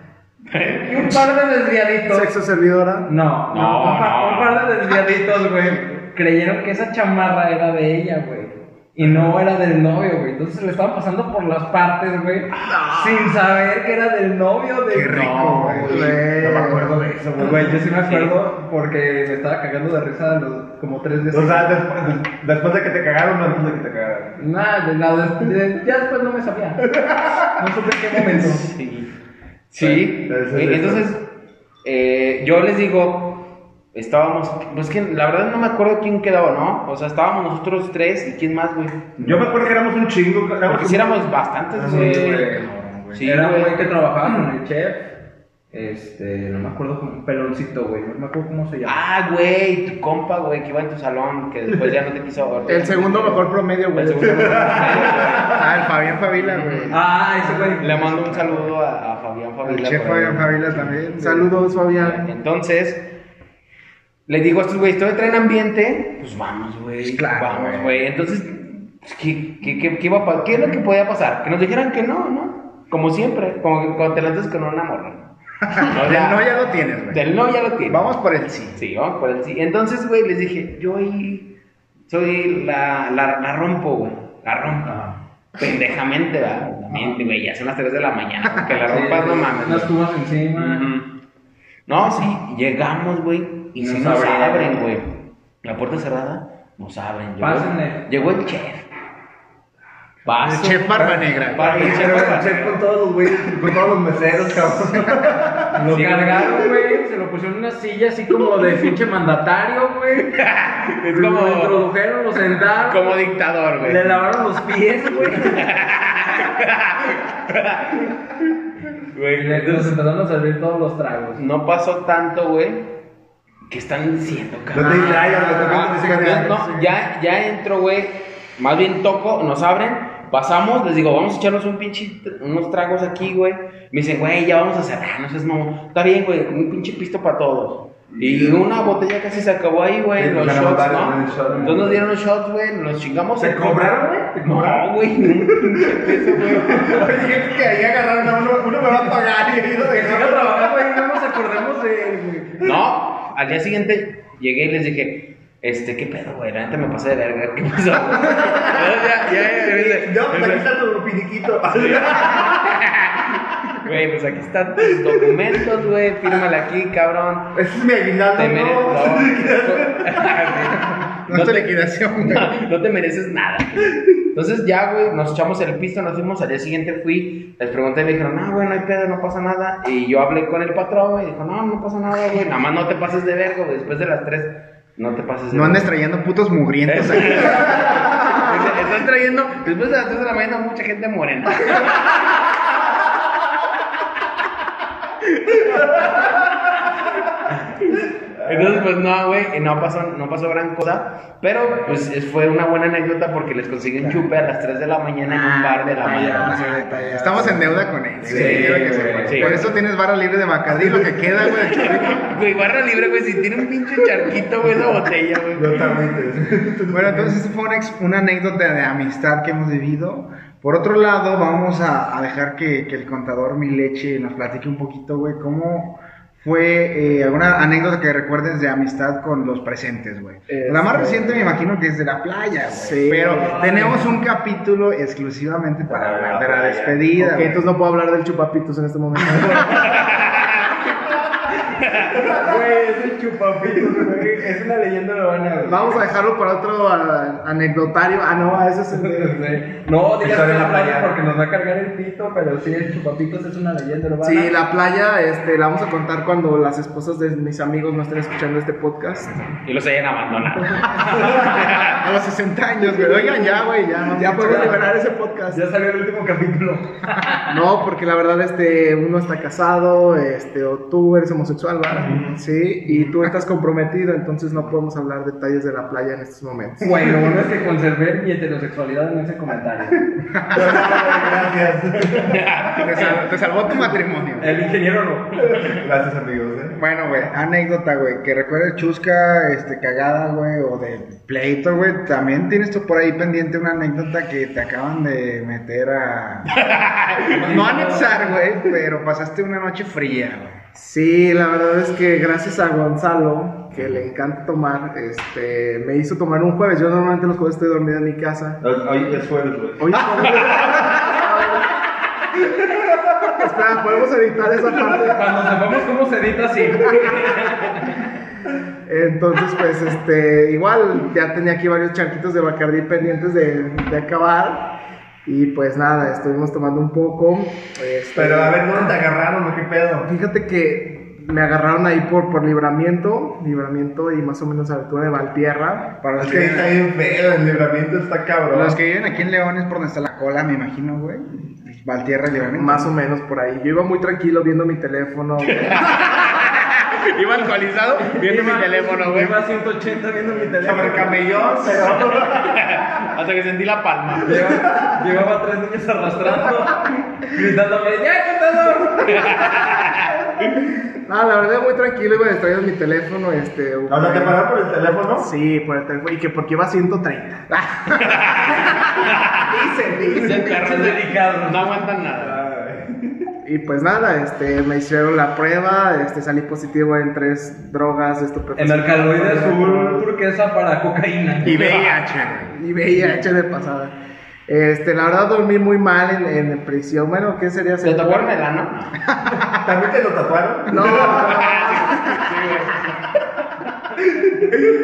Y un par de desviaditos. Sexo servidora. ¿Eh? No, no, No, un, pa- no, un par de desviaditos, güey. Creyeron que esa chamarra era de ella, güey. Y no era del novio, güey. Entonces se lo estaban pasando por las partes, güey. Sin saber que era del novio de. Qué rico, No, güey. No me acuerdo de eso, güey. Güey, yo sí me acuerdo porque me estaba cagando de risa los, como tres veces. O sea, después, después de que te cagaron o antes de que te cagaron. Nada, de la des- de- ya después no me sabía. No supe en qué momento. Sí. Sí. Bueno, eso es Entonces, eso. eh, yo les digo, estábamos, pues que la verdad no me acuerdo quién quedaba, ¿no? O sea, estábamos nosotros tres y quién más, güey. Yo me acuerdo que éramos un chingo. éramos Porque si éramos bastantes, Sí, güey. güey. Sí, Era un güey. güey que trabajaba con el chef. Este, no me acuerdo como un peloncito, güey. No me acuerdo cómo se llama. Ah, güey, tu compa, güey, que iba en tu salón, que después ya no te quiso güey. El segundo mejor promedio, El güey. segundo mejor. Ah, el Fabián Favila, güey. Ah, ese güey. Le mando un saludo a, a Fabián El Favila. chef por ahí. Fabián Favila también. Saludos, Fabián. Entonces, les digo a estos güeyes, todavía traen ambiente, pues vamos, güey. Pues claro, vamos, güey. güey. Entonces, pues, ¿qué, qué, qué, qué iba a pa- qué es lo que podía pasar? Que nos dijeran que no, ¿no? Como siempre, como que cuando te lanzas con una morra. O Del sea, no ya lo tienes, güey. Del no ya lo tienes. Vamos por el sí. Sí, vamos por el sí. Entonces, güey, les dije, yo ahí soy la, la, la rompo, güey. La rompo. Pendejamente, ¿verdad? Pendejamente, güey, ya son las 3 de la mañana. Que la Sí, rompas, no mames. Unas güey. cubas encima. Ujú. No, sí, llegamos, güey, y Nos sí nos abrieron. abren, güey. La puerta cerrada, nos abren. Llegó, Pásenle. Llegó el chef. Paso. El chef Barba Negra. Barba- Ah, Ay, Chef pero Barba el chef Negra. con todos los güeyes, con todos los meseros, cabrón. Lo Sí, cargaron, güey. Se lo pusieron en una silla así como de pinche mandatario, güey. Es Lo como, introdujeron, lo sentaron. como dictador, güey. Le lavaron los pies, güey. Güey, Y le nos empezaron a servir todos los tragos. No pasó tanto, güey, que están diciendo, No cabrón. te distraigas, no te pongas así, Ya, cabrón. no, ya, ya entro, güey. Más bien toco, nos abren, pasamos, les digo, vamos a echarnos un pinche, unos tragos aquí, güey. Me dicen, güey, ya vamos a cerrar, no seas mamón. Está bien, güey, un pinche pisto para todos. Y una botella casi se acabó ahí, Sí, güey, los nos shots, levantaron, ¿no? un shot, Entonces nos dieron los shots, güey, nos chingamos. ¿Te el- cobraron, güey? ¿Te cobraron? No, güey, ni un pinche peso, güey. Fíjate pues, que ahí agarraron a uno, uno me va a pagar y ahí lo Sigan dejaron. Pues, trabajando ahí, no nos acordemos de él, güey. No, al día siguiente llegué y les dije, este, ¿qué pedo, güey? La neta me pasé de verga, ¿qué pasó? güey?" ya, ya, ya, me dice, No, me pues aquí dice, está tu piniquito. Güey, pues aquí están tus documentos, güey, fírmale aquí, cabrón. Ese es mi aguinaldo, Te mereces... ¿no? No No, no es tu te, liquidación, güey. no, no te mereces nada. Entonces ya, güey, nos echamos el pisto, nos fuimos, al día siguiente fui, les pregunté y me dijeron, no, güey, no hay pedo, no pasa nada. Y yo hablé con el patrón, güey, y dijo, no, no pasa nada, güey, nada más no te pases de verga, güey, después de las tres, no te pases de No andes verga. trayendo putos mugrientos aquí. Dice, Estás trayendo, después de las 3 de la mañana, mucha gente morena. Entonces, pues no, güey, eh, no pasó, no pasó gran cosa. Pero, pues es- fue una buena anécdota porque les conseguí un chupe a las 3 de la mañana en un bar de la mañana. Estamos en deuda con él. Sí, quiero que sepa. güey, sí. Por eso tienes barra libre de Macardí, lo que queda, güey. Güey, barra libre, güey, si tiene un pinche charquito, güey, esa botella, güey. No te agüites. Bueno, entonces esta fue una, ex- una anécdota de amistad que hemos vivido. Por otro lado, vamos a, a dejar que, que el contador Mi Leche nos platique un poquito, güey, cómo fue eh, alguna anécdota que recuerdes de amistad con los presentes, güey. Eh, la más sí. reciente me imagino que es de la playa, güey. Sí. Pero Ay. tenemos un capítulo exclusivamente para Para la hablar de la playa. despedida. Ok, güey. entonces no puedo hablar del chupapitos en este momento. Güey, ese chupapito, güey. Es una leyenda urbana, güey. Vamos a dejarlo para otro ah, anecdotario. Ah, no, ese es el de- No, digas Historia que de la la playa playa. porque nos va a cargar el pito, pero sí, el chupapitos es una leyenda urbana. Sí, la playa este, la vamos a contar cuando las esposas de mis amigos no estén escuchando este podcast. Y los hayan abandonado. A los 60 años, güey. Oigan, ya, güey, ya. no Ya manches, podemos ya. liberar ese podcast. Ya salió el último capítulo. No, porque la verdad, este, uno está casado, este, o tú eres homosexual, ¿verdad? Sí, y tú estás comprometido, entonces no podemos hablar detalles de la playa en estos momentos. Güey, lo bueno es que conservé mi heterosexualidad en ese comentario. Gracias. Te, sal- te salvó tu matrimonio. El ingeniero no. Gracias, amigos. ¿eh? Bueno, güey, anécdota, güey, que recuerdes chusca, este, cagada, güey, o de pleito, güey. También tienes tú por ahí pendiente una anécdota que te acaban de meter a. No, no anexar, güey, pero pasaste una noche fría, güey. Sí, la verdad es que gracias a Gonzalo, que le encanta tomar, este, me hizo tomar un jueves. Yo normalmente los jueves estoy dormido en mi casa. Hoy es jueves, güey. Hoy Espera, podemos editar esa parte. Cuando sepamos cómo se edita, sí. Entonces, pues, este, igual ya tenía aquí varios charquitos de Bacardí pendientes de, de acabar. Y pues nada, estuvimos tomando un poco. este, Pero a ver, ¿dónde te agarraron o qué pedo? Fíjate que me agarraron ahí por, por libramiento, libramiento y más o menos a la altura de Valtierra. Para los Es que está que, bien feo, el libramiento está cabrón. los que viven aquí en León es por donde está la cola, me imagino, güey. Valtierra y Libramiento. Más o menos por ahí. Yo iba muy tranquilo viendo mi teléfono. Iba alcoholizado viendo mi teléfono, güey. Iba a 180 viendo mi teléfono. Sobre camellón, pero... Hasta que sentí la palma. Llevaba, llevaba tres niños arrastrando, gritándome, ¡ya, contador! No, Ah, la verdad, muy tranquilo, iba distraído en mi teléfono. Este, ¿No no te pararon por el teléfono? Sí, por el teléfono. Y que porque iba a 130. dicen, dicen. Los carros delicado. No aguantan nada. Ay. Y pues nada, este, me hicieron la prueba, este, salí positivo en tres drogas, En estupefacientes. Mercaloide azul turquesa para cocaína. Y VIH, güey. Y veía hecha de pasada. Este, la verdad dormí muy mal en, en prisión. Bueno, ¿qué sería? ¿Te tocaron el ano? ¿También te lo tatuaron? No,